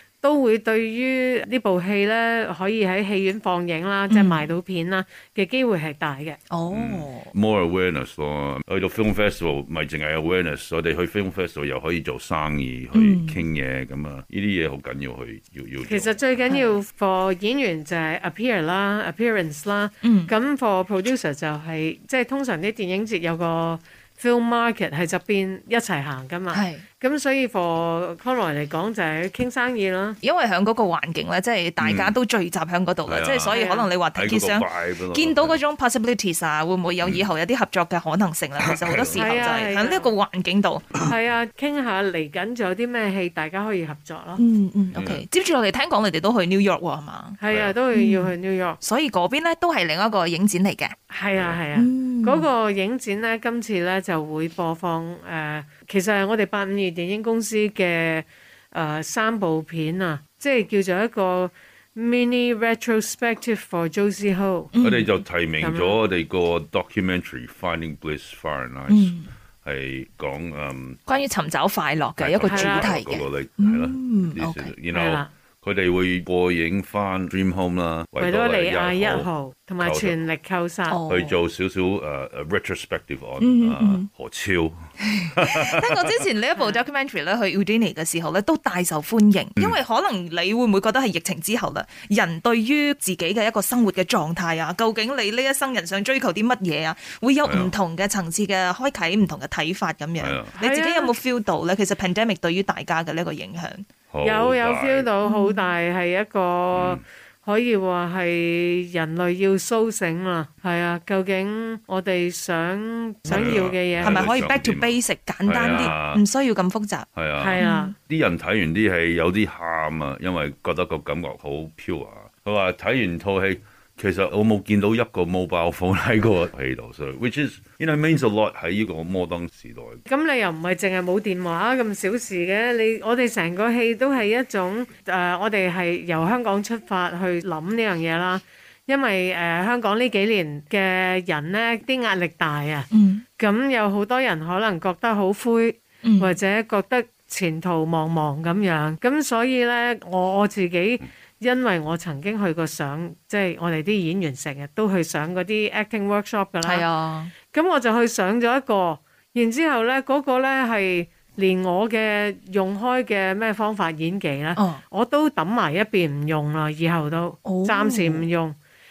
都會對於呢部戲咧可以喺戲院放映嗯啦，即係賣到片啦嘅機會係大嘅。哦， more awareness 咯，去到 film festival 咪淨係 awareness，我哋去 film festival 又可以做生意，去嗯傾嘢咁啊，呢啲嘢好緊要去要要做。其實最緊要 for 演員就係 appear 啦，appearance 啦。嗯咁 for producer 就係、即係通常啲電影節有個 film market 喺側邊一齊行噶嘛。係，咁所以 for Conroy 嚟講就係傾生意啦。因為喺嗰個環境咧，即係大家都聚集喺嗰度啦，係啊即係所以可能你話喺睇嗰結個想 vibe 咯見到嗰種 possibilities 啊，會唔會有以後有啲合作嘅可能性啦？其實好多時候就係啊係係啊喺呢一個環境度。係啊，傾下嚟緊仲有啲咩戲大家可以合作咯。嗯嗯，OK。接住落嚟聽講你哋都去 New York 喎，係嘛？係係啊啊，都會要去 New York。所以嗰邊咧都係另一個影展嚟嘅。係啊，係啊。嗯嗰個影展呢，今次呢就會播放誒、呃其實係我哋八五二電影公司嘅誒、呃三部片啊，即係叫做一個 mini retrospective for Josie Ho。我嗯哋就提名咁咗樣我哋個 documentary Finding Bliss Far and Nice 嗯，係講嗯關於尋找快樂嘅一個主題嘅。嗰個你啊係咯，嗯呢，OK。啲係然後啦，佢哋會過影翻 Dream Home 啦，維多利亞啊一號同埋全力扣殺。哦去做少少誒 retrospective 嗯 on 嗯啊嗯何超。聽過之前呢一部 documentary 咧，去 Udine 嘅時候咧，都大受歡迎，嗯因為可能你會唔會覺得係疫情之後啦，人對於自己嘅一個生活嘅狀態啊，究竟你呢一生人想追求啲乜嘢啊，會有唔同嘅層次嘅開啓，唔同嘅睇法咁樣係啊。你自己有冇 feel 到咧？其實 pandemic 對於大家嘅呢一個影響，好有有大嗯 feel 到好大，係一個可以話係人類要甦醒啦。係啊，究竟我哋想想要嘅嘢係咪可以係啊 back to basic 簡單係啊啲，唔需要咁複雜？係啊，係啊，啲人睇完啲戲有啲喊啊，因為覺得個感覺好 pure 啊。佢話睇完套戲，其實我冇見到一個 mobile phone 喺個 戲度，所以 which is you know means a lot 喺呢個摩登時代。咁你又唔係淨係冇電話啊咁小事嘅，你我哋成個戲都係一種誒、呃我哋係由香港出發去諗呢樣嘢啦。因為誒、呃香港呢幾年嘅人呢啲壓力大啊，嗯咁有好多人可能覺得好灰，嗯或者覺得前途茫茫咁樣。咁所以呢，我我自己因為我曾經去過上，即係我哋啲演員成日都去上嗰啲 acting workshop 㗎啦。係啊，咁我就去上咗一個，然之後呢，嗰、個呢係連我嘅用開嘅咩方法演技呢，哦，我都抌埋一邊唔用啦，以後都哦暫時唔用，